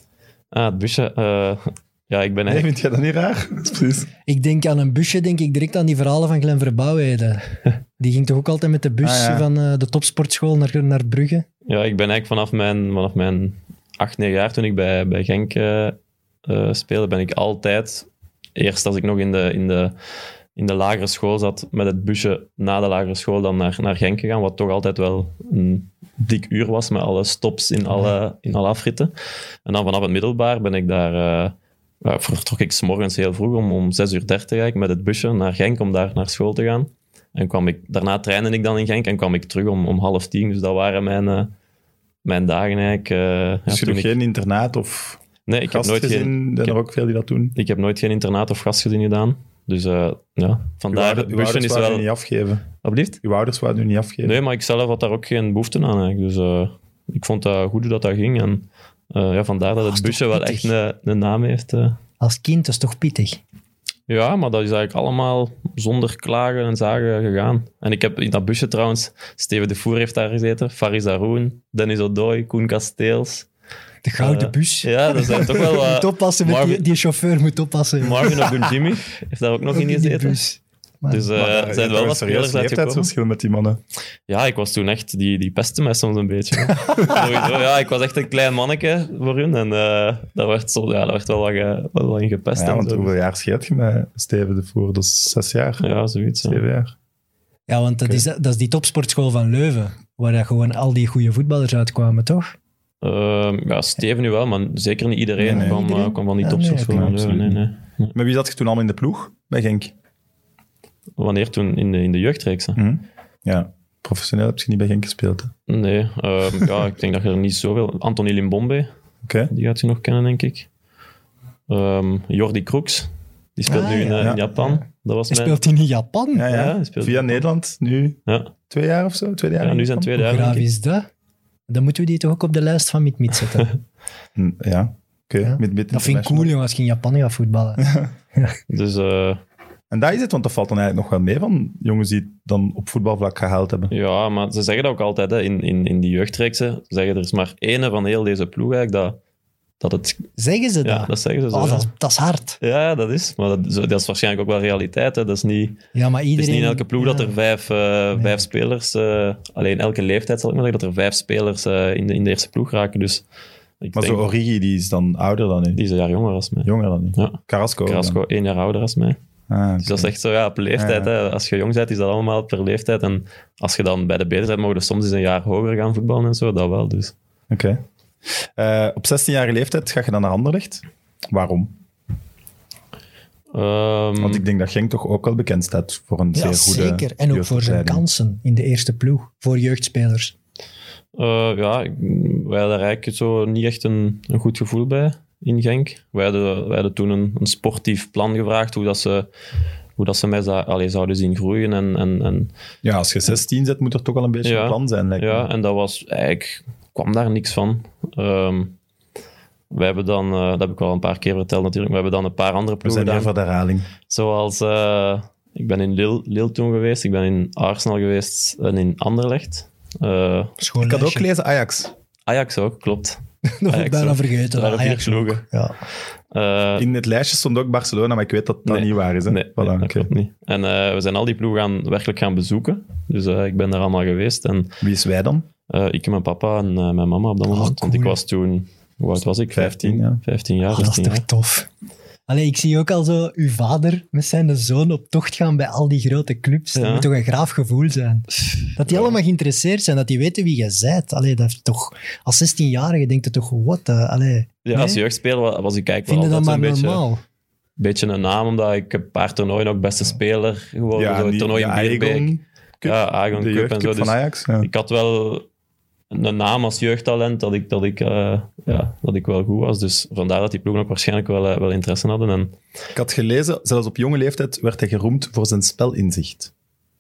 Ah, het busje... eh, ja, ik ben Nee, eigenlijk... vind jij dat niet raar? Dat is Precies. Ik denk aan een busje, denk ik direct aan die verhalen van Glenn Verbouwheden. Die ging toch ook altijd met de bus Ah, ja. van eh, de topsportschool naar, naar Brugge? Ja, ik ben eigenlijk vanaf mijn, vanaf mijn 8, 9 jaar, toen ik bij, bij Genk eh, eh, speelde, ben ik altijd, eerst als ik nog in de, in, de, in de lagere school zat, met het busje na de lagere school dan naar, naar Genk gegaan, wat toch altijd wel een dik uur was, met alle stops in alle, in alle afritten. En dan vanaf het middelbaar ben ik daar... eh, ja, vertrok ik 's morgens heel vroeg om, om 6 uur 30 eigenlijk met het busje naar Genk om daar naar school te gaan. En kwam ik, daarna trainde ik dan in Genk en kwam ik terug om, om half tien. Dus dat waren mijn, eh, mijn dagen eigenlijk. eh, ja, Dus je toen doet ik- geen internaat of nee, ik heb, nooit gastgezin? geen, Er zijn er ook veel die dat doen. ik heb nooit geen internaat of gastgezin gedaan. Dus eh, ja, Uw vandaar ouder- het uw busje ouders is wouden u wel... niet afgeven. Alblieft? Uw ouders wouden u niet afgeven. Nee, maar ik zelf had daar ook geen behoefte aan eigenlijk. Dus eh, ik vond dat goed hoe dat, dat ging. En eh, ja, vandaar dat Ah, is het toch busje wel pittig. echt een, een naam heeft. eh. Als kind, dat is toch pittig? Ja, maar dat is eigenlijk allemaal zonder klagen en zagen gegaan. En ik heb in dat busje trouwens, Steven de Voer heeft daar gezeten, Faris Haroun, Dennis Odoi, Koen Kasteels. De gouden Eh, bus. Ja, dat zijn toch wel moet wat... oppassen, met die, Marvin- die chauffeur moet oppassen. Marvin Ogunjimi heeft daar ook nog Ook in in die gezeten. bus. Maar- Dus Maar eh, daar- er je hebt zijn wel een wat serieus spelers uitgekomen. leeftijdsverschil met die mannen. Ja, ik was toen echt... Die, die pestte mij soms een beetje. Sowieso, ja, ik was echt een klein manneke voor hun. En eh, daar, werd zo, ja, daar werd wel wat, ge- wel wat in gepest. Ja, en want zo. hoeveel jaar scheelt je met Steven de Voer? Dat is zes jaar, ja zoiets. ja. zeven jaar. Ja, want dat, is, dat is die topsportschool van Leuven, waar dat gewoon al die goede voetballers uitkwamen, toch? Ehm, ja, Steven nu wel, maar zeker niet iedereen, Nee, nee. Kwam, Iedereen? eh, kwam van die Ah, nee, topsportschool. oké, Nee, absoluut nee, niet. nee. Met wie zat je toen allemaal in de ploeg? Bij Genk. Wanneer toen? In de, in de jeugdreeks? hè? Hm? Ja, professioneel heb je niet bij Genk gespeeld. hè? Oké. Nee, ehm, ja, ik denk dat je er niet zoveel... Anthony Limbombe, die gaat je nog kennen, denk ik. Ehm, Jordi Kroeks, die speelt Ah, nu in, ja. eh, in Ja. Japan. Dat was Hij mijn... speelt in Japan. Ja, ja. Ja, hij speelt- Via Nederland, nu Ja, twee jaar of zo? Tweede jaar ja, nu zijn in twee Hoe jaar. graaf denk ik. is dat? Dan moeten we die toch ook op de lijst van Mit-Mit zetten. Hm, Ja, Ja. Mid -mid Dat vind ik cool, jongen, als je in Japan gaat voetballen. Dus eh, En daar is het, want dat valt dan eigenlijk nog wel mee van jongens die het dan op voetbalvlak gehaald hebben. ja, maar ze zeggen dat ook altijd hè, in, in, in die jeugdreeksen. Ze zeggen er is maar één van heel deze ploeg eigenlijk dat, dat het... Zeggen ze Ja, dat? dat zeggen ze zo. Oh, ja. dat, dat is hard. Ja, dat is. Maar dat, zo- dat is waarschijnlijk ook wel realiteit. Hè. Dat is niet, Ja, maar het iedereen... is niet in elke ploeg dat ja. er vijf, eh, vijf spelers, eh, alleen elke leeftijd zal ik maar zeggen, dat er vijf spelers eh, in, de, in de eerste ploeg raken. Dus ik Maar denk, zo Origi, die is dan ouder dan nu. die is een jaar jonger als mij. Jonger dan nu. Ja. Carrasco. ook Carrasco één jaar ouder als mij. dan. Ah, oké. Dus dat is echt zo, ja, op leeftijd. Ja, Hè. Als je jong bent, is dat allemaal per leeftijd. En als je dan bij de beter bent, mogen we soms eens een jaar hoger gaan voetballen en zo. Dat wel, dus. Oké. Eh, op 16-jarige leeftijd ga je dan naar Anderlecht. Waarom? Ehm, Want ik denk dat Genk toch ook wel bekend staat voor een Ja, zeer goede zeker. En ook voor zijn jeugdopleiding. kansen in de eerste ploeg. Voor jeugdspelers. Eh, ja, ik- wij hadden er eigenlijk zo niet echt een, een goed gevoel bij in Genk. Wij hadden, wij hadden toen een, een sportief plan gevraagd, hoe dat ze, hoe dat ze mij za- allee, zouden zien groeien. En, en, en, Ja, als je 16 zet, moet er toch al een beetje Ja. een plan zijn. Lijkt ja, me. en dat was eigenlijk, kwam daar niks van. Ehm we hebben dan, eh, dat heb ik wel een paar keer verteld natuurlijk, we hebben dan een paar andere We ploegen zijn hier gedaan. voor de herhaling. Zoals, eh, ik ben in Lille, Lille toen geweest, ik ben in Arsenal geweest en in Anderlecht. Eh, Schoon Ik had ook lijstje. lezen Ajax. Ajax ook, klopt. Dat had ik Ajax bijna ook. vergeten. Er waren vier Ajax ook. ploegen. Ja. Ah, Eh, In het lijstje stond ook Barcelona, maar ik weet dat dat Nee. niet waar is. Hè? Nee, Voilà, nee, dat oké. klopt niet. En eh, we zijn al die ploegen gaan, werkelijk gaan bezoeken. Dus eh, ik ben daar allemaal geweest. En Wie is wij dan? eh, ik en mijn papa en eh, mijn mama op dat Oh, moment. Want ik cool. was toen... Hoe oud was ik? 15, 15, 15, ja. jaar, Oh, dat 16 is toch jaar. tof. Allee, ik zie ook al zo uw vader met zijn zoon op tocht gaan bij al die grote clubs. Dat Ja. moet toch een graaf gevoel zijn. Dat die allemaal geïnteresseerd zijn, dat die weten wie je bent. Allee, dat is toch, als 16-jarige denkt het toch, wat? Allee, Ja, als Nee? jeugdspeler wa- was ik eigenlijk vind je wel dat altijd maar zo'n beetje, normaal? beetje een naam, omdat ik een paar toernooien ook beste speler geworden. zo het die- toernooi de in Bierbeek. Aegon Cup, Ja, Agon de Cup en zo. jeugdcup van Dus Ajax. Ja. ik had wel een naam als jeugdtalent dat ik, dat ik, eh, ja, dat ik wel goed was. Dus vandaar dat die ploegen ook waarschijnlijk wel, eh, wel interesse hadden. En Ik had gelezen, zelfs op jonge leeftijd werd hij geroemd voor zijn spelinzicht.